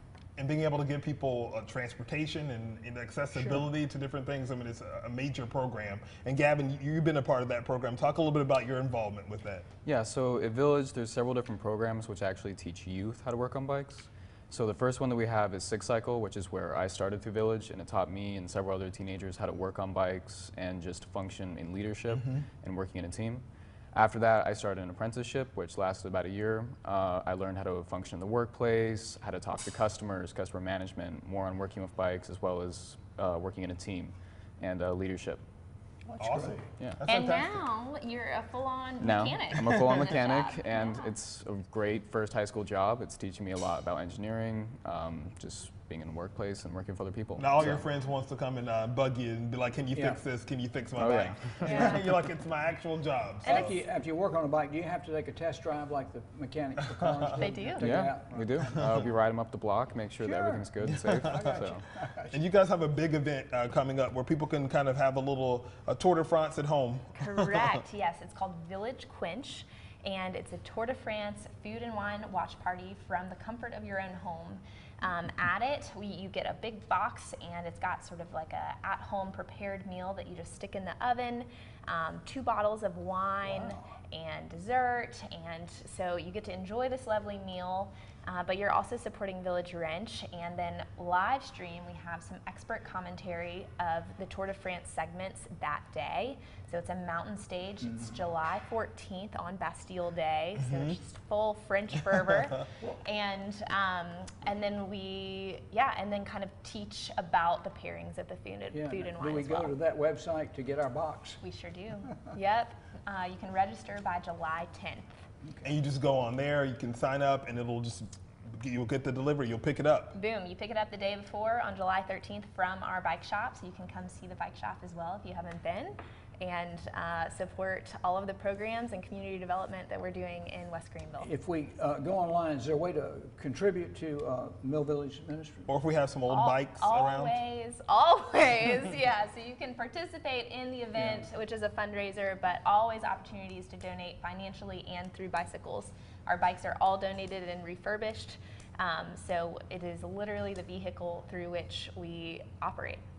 And being able to give people uh, transportation and, and accessibility to different things. I mean, it's a, a major program. And Gavin, you- you've been a part of that program. Talk a little bit about your involvement with that. Yeah, so at Village, there's several different programs which actually teach youth how to work on bikes. So the first one that we have is Six Cycle, which is where I started through Village, and it taught me and several other teenagers how to work on bikes and just function in leadership and working in a team. After that, I started an apprenticeship, which lasted about a year. Uh, I learned how to function in the workplace, how to talk to customers, customer management, more on working with bikes, as well as uh, working in a team and uh, leadership. That's awesome. great. Yeah. That's and fantastic. now you're a full-on Now mechanic. I'm a full-on mechanic, and Yeah. it's a great first high school job. It's teaching me a lot about engineering, um, just being in the workplace and working for other people. Now all So- your friends wants to come and uh, bug you and be like, "Can you Yeah. fix this? Can you fix my Oh, bike?" yeah. You're like, "It's my actual job." So- After you, after you work on a bike, do you have to take a test drive like the mechanics for cars They do. Yeah, we do. Uh, we ride them up the block, make sure, that everything's good and safe. so. And you guys have a big event uh, coming up where people can kind of have a little uh, Tour de France at home. Correct. yes, it's called Village Quench, and it's a Tour de France food and wine watch party from the comfort of your own home. Um, at it, we, you get a big box, and it's got sort of like a at-home prepared meal that you just stick in the oven. Um, two bottles of wine and dessert, and so you get to enjoy this lovely meal. Uh, but you're also supporting Village Wrench, and then live stream. We have some expert commentary of the Tour de France segments that day. So it's a mountain stage. It's July 14th on Bastille Day, so it's just full French fervor. and um, and then we yeah, and then kind of teach about the pairings of the food and, Yeah. food and Do wine we as go well. to that website to get our box? we sure do. yep. Uh, you can register by July 10th. And you just go on there, you can sign up, and it'll just you'll get the delivery. You'll pick it up. Boom, you pick it up the day before on July 13th from our bike shop, so you can come see the bike shop as well if you haven't been, and uh, support all of the programs and community development that we're doing in West Greenville. If we uh, go online, is there a way to contribute to uh, Mill Village Ministry? Or if we have some old Al- bikes around. always, always, yeah. So you can participate in the event, which is a fundraiser, but always opportunities to donate financially and through bicycles. Our bikes are all donated and refurbished, um, so it is literally the vehicle through which we operate.